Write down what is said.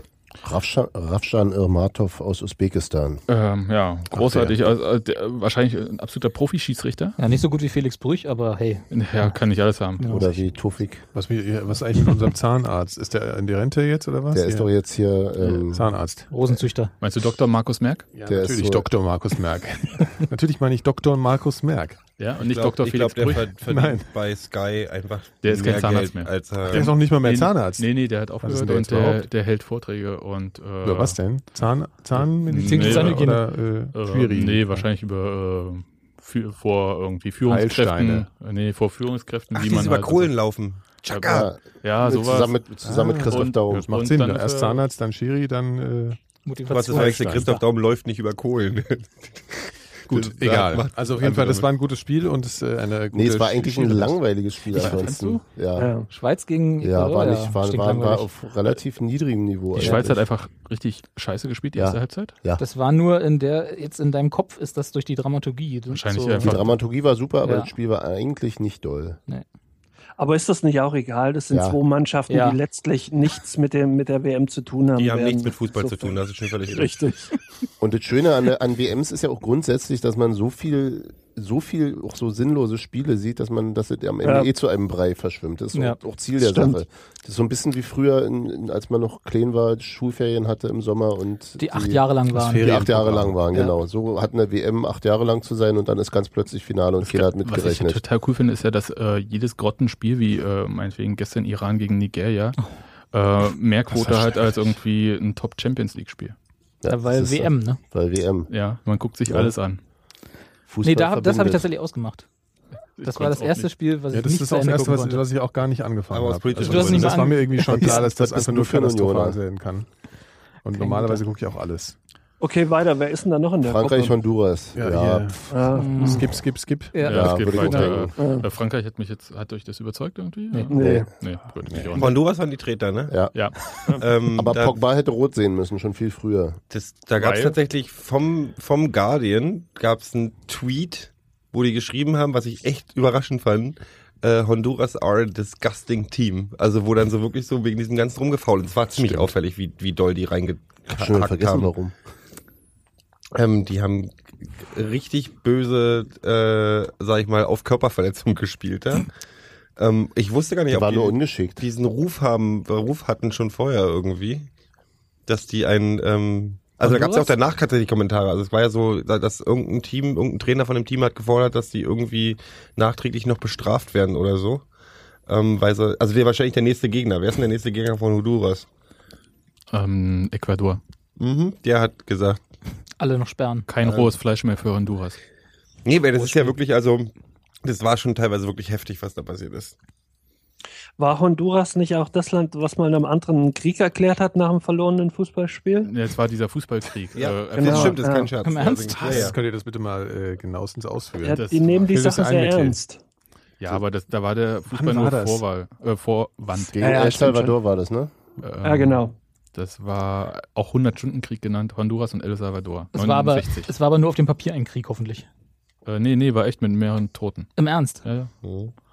Rafshan, Rafshan Irmatov aus Usbekistan. Ähm, ja, großartig. also, äh, der, wahrscheinlich ein absoluter Profi-Schiedsrichter. Ja, nicht so gut wie Felix Brüch, aber hey. Ja, kann nicht alles haben. Ja. Oder wie Tufik. Was, mich, was ist eigentlich mit unserem Zahnarzt? Ist der in die Rente jetzt oder was? Der ist Ja. doch jetzt hier. Ähm, Zahnarzt. Rosenzüchter. Meinst du Dr. Markus Merck? Ja, Der ist natürlich so- Dr. Markus Merck. natürlich meine ich Dr. Markus Merck. Ja, und Ich nicht glaub- Dr. Ich Felix glaube, der Brüch. verd- Nein. verdient bei Sky einfach Der ist kein mehr Zahnarzt Geld, mehr. als äh, er Der ist noch nicht mal mehr Nee, Zahnarzt. Nee, nee, der hat aufgehört denn und der jetzt der, überhaupt? der hält Vorträge und äh, Über was denn? Zahn, Zahnmedizin Nee, oder Äh, äh, Schwierig? Nee, wahrscheinlich über äh, für, vor irgendwie Führungskräften. Äh, Nee, vor Führungskräften, Ach, wie die man ist über halt- Kohlen laufen. Chaka. ja, Ja, Ah, sowas. zusammen mit, zusammen Ah, mit Christoph und- Daum. Das macht Und Sinn. dann, Dann, Erst äh, Zahnarzt, dann Schiri, dann äh, Was ist Motivation. eigentlich? Christoph Daum läuft nicht über Kohlen. gut, Das egal. macht- Also auf jeden Fall, das war ein gutes Spiel und es äh, eine gute Nee, es war eigentlich ein Schiri- langweiliges Spiel fandst ansonsten. Ja. Ja. Schweiz gegen Ja, war, Ecuador, nicht, war, war, war stinklangweilig. auf relativ niedrigem Niveau. die Schweiz hat eigentlich. einfach richtig scheiße gespielt, die Ja. erste Halbzeit. Das war nur in der, jetzt in deinem Kopf ist das durch die Dramaturgie. Wahrscheinlich so, Die einfach- Dramaturgie war super, aber Ja. das Spiel war eigentlich nicht doll. Aber ist das nicht auch egal? Das sind Ja. zwei Mannschaften, Ja. die letztlich nichts mit, dem, mit der WM zu tun haben. Die haben werden. nichts mit Fußball zu Insofern- tun, das ist schon völlig Richtig. Und das Schöne an, an WMs ist ja auch grundsätzlich, dass man so viel so viel auch so sinnlose Spiele sieht, dass man das am Ende Ja. eh zu einem Brei verschwimmt. Das ist Ja. auch, auch Ziel der Stimmt. Sache. Das ist so ein bisschen wie früher, in, in, als man noch klein war, Schulferien hatte im Sommer und die acht Jahre lang waren. Atmosphäre. die acht Jahre lang Ferienprogramm. waren, Ja. genau. So hat eine WM acht Jahre lang zu sein und dann ist ganz plötzlich Finale und keiner hat Was ich ja mitgerechnet. total cool finde, ist ja, dass äh, jedes Grottenspiel, wie äh, meinetwegen gestern Iran gegen Nigeria, Oh. äh, mehr Quote hat als irgendwie ein Top-Champions League-Spiel. Ja, Ja, weil das ist- WM, ne? Weil WM. Ja, man guckt sich Ja. alles an. Fußball Nee, da, hab- das habe ich verbindet. tatsächlich ausgemacht. Ich Das war konnte das auch erste nicht. Spiel, was Ja, ich das nicht ist zu auch das Ende Erste, gucken was, konnte. was ich auch gar nicht angefangen Aber aus habe. politischen Du hast nicht das mal war an- mir irgendwie schon klar, dass das Was bist einfach du nur für ein katastrophal Unioner? sein kann. Und Kein normalerweise gucke ich auch alles. Okay, weiter. Wer ist denn da noch in der Frankreich, Gruppe? Honduras. Ja, Ja, hier. pff, Ah, Skip, skip, skip. Mhm. Ja. Ja, Ja, es geht würde ich auch weiter. denken. Äh, Frankreich hat mich jetzt, hat euch das überzeugt irgendwie? Nee. nee. Nee, gut, mich auch nicht. Honduras waren die Treter, ne? ja. Ja, Ähm, Aber da, Pogba hätte rot sehen müssen, schon viel früher. das, da gab es Weil? tatsächlich vom, vom Guardian gab es einen Tweet, wo die geschrieben haben, was ich echt überraschend fand. Äh, Honduras are a disgusting team. Also wo dann so wirklich so wegen diesem ganzen rumgefault. Es war ziemlich auffällig, wie, wie doll die Schon wieder reingehackt vergessen, haben. warum. Ähm, die haben richtig böse, äh, sag ich mal, auf Körperverletzung gespielt. Ja? ähm, ich wusste gar nicht, Die ob war nur die ungeschickt. diesen Ruf haben, äh, Ruf hatten schon vorher irgendwie, dass die einen, ähm, also da gab es ja auch Honduras? danach tatsächlich Kommentare. Also es war ja so, da- dass irgendein Team, irgendein Trainer von dem Team hat gefordert, dass die irgendwie nachträglich noch bestraft werden oder so. Ähm, weil sie, also der wahrscheinlich der nächste Gegner. Wer ist denn der nächste Gegner von Honduras? ähm, Ecuador. Mhm, der hat gesagt, Alle noch sperren. Ähm, Kein rohes Fleisch mehr für Honduras. Nee, weil das ist ja wirklich, also, das war schon teilweise wirklich heftig, was da passiert ist. War Honduras nicht auch das Land, was mal einem anderen einen Krieg erklärt hat nach einem verlorenen Fußballspiel? Ja, Jetzt war dieser Fußballkrieg. äh, genau. das stimmt, das ist Ja. kein Scherz. Im Ernst? Also, ja, ja. Könnt ihr das bitte mal äh, genauestens ausführen? Ja, das die nehmen die will das Sache sehr einmitteln. ernst. Ja, aber das, da war der Fußball Wann war nur das? Vorwahl, äh, Vorwand. Gegen Ja, ja, El stimmt Salvador war das, ne? Ähm, Ja, genau. Das war auch 100-Stunden-Krieg genannt, Honduras und El Salvador. Es war, aber, 69. es war aber nur auf dem Papier ein Krieg, hoffentlich. äh, nee, nee, war echt mit mehreren Toten. Im Ernst. Ja, ja. Mhm.